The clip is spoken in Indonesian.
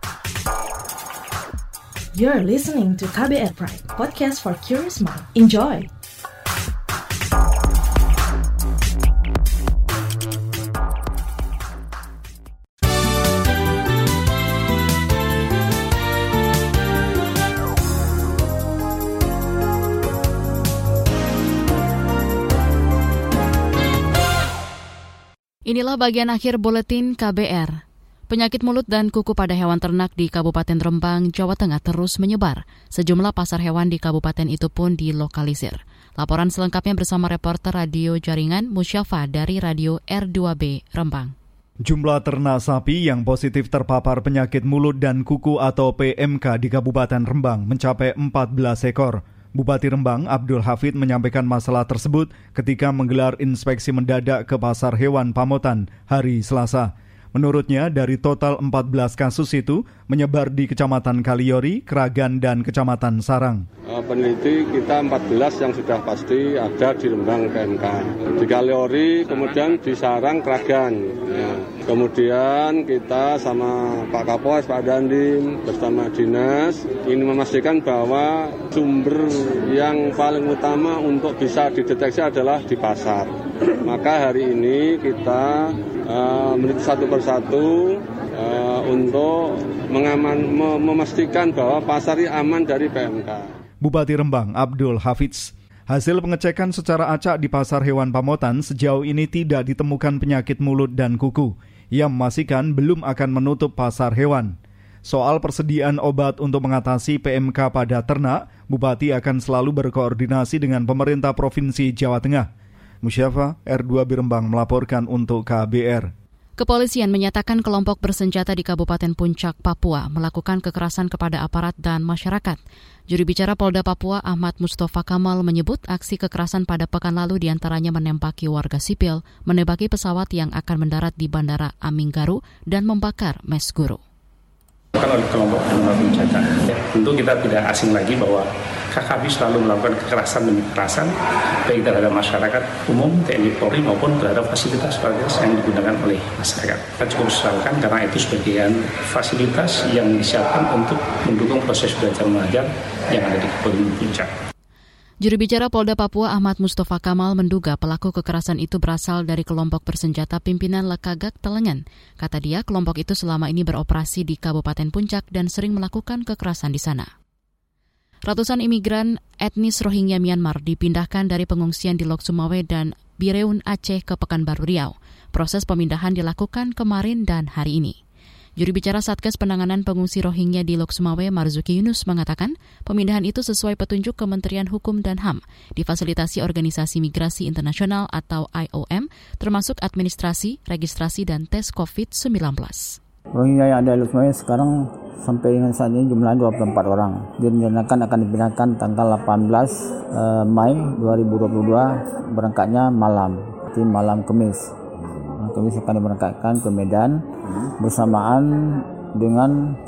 You're listening to KBR Pride, podcast for curious mind. Enjoy! Inilah bagian akhir buletin KBR. Penyakit mulut dan kuku pada hewan ternak di Kabupaten Rembang, Jawa Tengah terus menyebar. Sejumlah pasar hewan di kabupaten itu pun dilokalisir. Laporan selengkapnya bersama reporter radio jaringan Musyafa dari Radio R2B Rembang. Jumlah ternak sapi yang positif terpapar penyakit mulut dan kuku atau PMK di Kabupaten Rembang mencapai 14 ekor. Bupati Rembang Abdul Hafid menyampaikan masalah tersebut ketika menggelar inspeksi mendadak ke pasar hewan Pamotan hari Selasa. Menurutnya, dari total 14 kasus itu menyebar di Kecamatan Kaliori, Keragan, dan Kecamatan Sarang. Eh, peneliti kita 14 yang sudah pasti ada di Lembang PMK. Di Kaliori, kemudian di Sarang, Keragan. Ya. Kemudian kita sama Pak Kapolres, Pak Dandim, bersama dinas, ini memastikan bahwa sumber yang paling utama untuk bisa dideteksi adalah di pasar. Maka hari ini kita uh, meneliti satu persatu uh, untuk mengaman, memastikan bahwa pasar ini aman dari PMK. Bupati Rembang Abdul Hafiz Hasil pengecekan secara acak di pasar hewan Pamotan sejauh ini tidak ditemukan penyakit mulut dan kuku. Ia memastikan belum akan menutup pasar hewan. Soal persediaan obat untuk mengatasi PMK pada ternak, Bupati akan selalu berkoordinasi dengan pemerintah Provinsi Jawa Tengah. Musyafa R2 Birembang melaporkan untuk KBR. Kepolisian menyatakan kelompok bersenjata di Kabupaten Puncak, Papua melakukan kekerasan kepada aparat dan masyarakat. Juri bicara Polda Papua Ahmad Mustafa Kamal menyebut aksi kekerasan pada pekan lalu di antaranya menembaki warga sipil, menembaki pesawat yang akan mendarat di Bandara Aminggaru, dan membakar mes guru. oleh kelompok bersenjata. Tentu kita tidak asing lagi bahwa KKB selalu melakukan kekerasan demi kekerasan baik terhadap masyarakat umum, TNI Polri maupun terhadap fasilitas fasilitas yang digunakan oleh masyarakat. Kita cukup sesalkan karena itu sebagian fasilitas yang disiapkan untuk mendukung proses belajar mengajar yang ada di Kabupaten Puncak. Juru bicara Polda Papua Ahmad Mustafa Kamal menduga pelaku kekerasan itu berasal dari kelompok bersenjata pimpinan Lekagak Telengan. Kata dia, kelompok itu selama ini beroperasi di Kabupaten Puncak dan sering melakukan kekerasan di sana. Ratusan imigran etnis Rohingya Myanmar dipindahkan dari pengungsian di Lok Sumawe dan Bireun Aceh ke Pekanbaru Riau. Proses pemindahan dilakukan kemarin dan hari ini. Juri bicara Satgas Penanganan Pengungsi Rohingya di Lok Sumawe, Marzuki Yunus, mengatakan pemindahan itu sesuai petunjuk Kementerian Hukum dan HAM, difasilitasi Organisasi Migrasi Internasional atau IOM, termasuk administrasi, registrasi, dan tes COVID-19. Rohingya yang ada di Sumawe sekarang sampai dengan saat ini jumlahnya 24 orang. Direncanakan akan dipindahkan tanggal 18 eh, Mei 2022 berangkatnya malam, di malam Kamis. Kamis akan diberangkatkan ke Medan bersamaan dengan